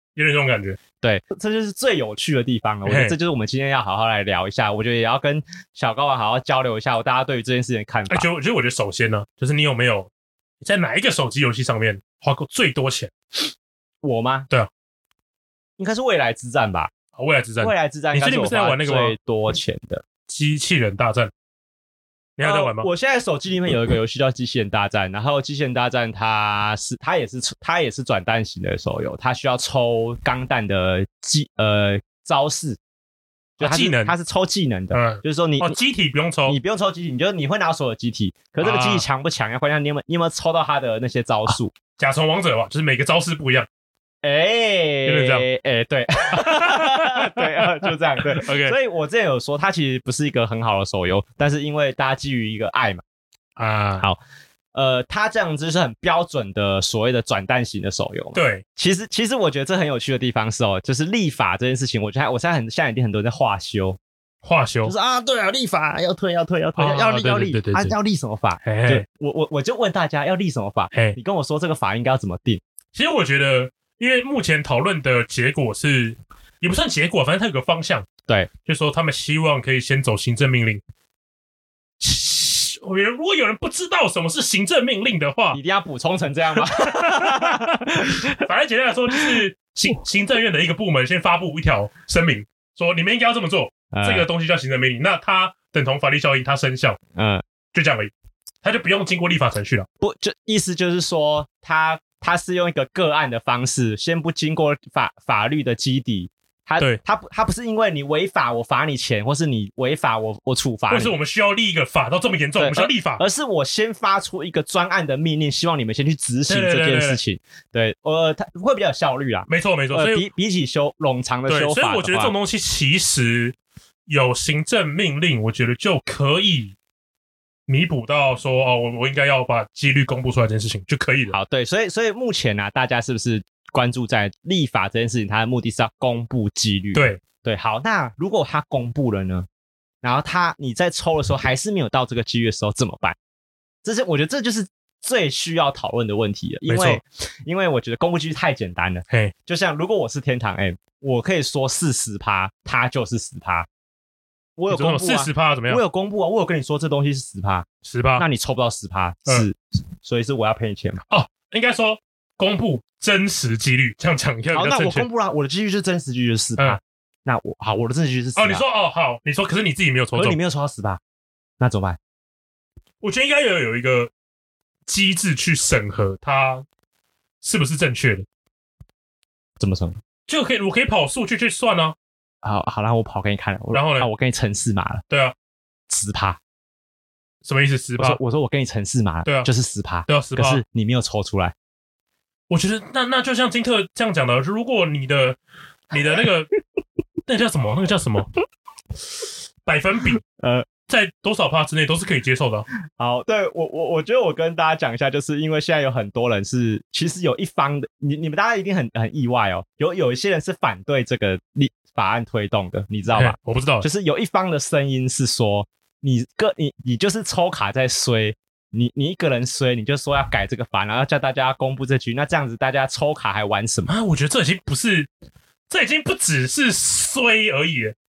有点这种感觉。对，这就是最有趣的地方了。我觉得嘿这就是我们今天要好好来聊一下，我觉得也要跟小高啊好好交流一下，大家对于这件事情的看法哎，。就就我觉得首先呢，就是你有没有在哪一个手机游戏上面花过最多钱？我吗？对啊，应该是未来之战吧。啊未来之战，未来之战你应该是最近我不是在玩花那个吗最多钱的。机器人大战，你还有在玩吗呃？我现在手机里面有一个游戏叫《机器人大战》，然后《机器人大战》它是它也是它也是转蛋型的手游，它需要抽钢弹的技呃招式，就它是哦技能它是抽技能的，嗯，就是说你哦，你机体不用抽你，不用抽机体，你就你会拿所有机体，可是这个机体啊强不强要关键你有没有你有没有抽到它的那些招数。甲虫王者吧，就是每个招式不一样。哎、点这样哎，对， 对，呃就这样，对， OK 所以我之前有说，它其实不是一个很好的手游，但是因为大家基于一个爱嘛，啊，好呃，它这样子就是很标准的所谓的转蛋型的手游嘛。对，其实，其实我觉得这很有趣的地方是哦，就是立法这件事情，我觉得还我现在很现在一定很多人在化修，化修就，是啊，对啊，立法要推要推要推啊要立对要对立对对啊，对要立什么法？嘿对嘿，我我我就问大家要立什么法？嘿，你跟我说这个法应该要怎么定？其实我觉得，因为目前讨论的结果是，也不算结果，反正它有个方向，对，就说他们希望可以先走行政命令。我觉得如果有人不知道什么是行政命令的话一，定要补充成这 样吗？反正简单来说就是行行政院的一个部门先发布一条声明，说你们应该要这么做，呃这个东西叫行政命令，那它等同法律效应，它生效，嗯，就这样而已，它就不用经过立法程序了。不就意思就是说，他他是用一个个案的方式，先不经过法法律的基底，他对他不他不是因为你违法我罚你钱，或是你违法我我处罚或你是，我们需要立一个法到这么严重，对呃我们需要立法。而是我先发出一个专案的命令，希望你们先去执行对对这对件对对事情。对，呃，他会比较有效率啦。没错，没错，所呃，以比比起修冗长的对，修所法以的话，我觉得这种东西其实有行政命令，我觉得就可以弥补到说哦，我我应该要把几率公布出来这件事情就可以了。好，对，所以所以目前呢、大家是不是关注在立法这件事情？它的目的是要公布纪律。对，对，好，那如果它公布了呢？然后它你在抽的时候还是没有到这个纪律的时候怎么办？这是我觉得这就是最需要讨论的问题了，因没错为因为我觉得公布纪律太简单了。嘿，就像如果我是天堂 M，我可以说四十趴，它就是十趴。我有公布、啊、四十趴怎么样我？有公布啊，我有跟你说这东西是十趴，十趴那你抽不到十趴，嗯是，所以是我要赔你钱嘛。应该说公布真实几率，这样讲一下好，比较那我正确公。布了，我的机率就是真实几率就是四趴、嗯那我好，我的真实几率是四、哦，你说，哦好，你说，可是你自己没有抽可啊是中你，没有抽到十趴，那怎么办？我觉得应该有有一个机制去审核它是不是正确的，怎么算？就可以我可以跑数据去算啊，好好，然后我跑给你看了，我然后呢啊我给你乘四码了，对啊，十趴。什么意思？十我说趴，我说我给你乘四码了，对啊就是十趴。对啊，十可趴。是你没有抽出来，我觉得那那就像金特这样讲的，如果你的你的那个 那个叫什么？那个叫什么？百分比呃，在多少趴之内都是可以接受的啊、好，对我我我觉得我跟大家讲一下，就是因为现在有很多人是，其实有一方的，你你们大家一定很很意外哦，有有一些人是反对这个立法案推动的，你知道嘿吗？我不知道，就是有一方的声音是说，你个你你就是抽卡在衰，你你一个人衰，你就说要改这个法，然后叫大家公布这局，那这样子大家抽卡还玩什么？啊，我觉得这已经不是，这已经不只是衰而已了，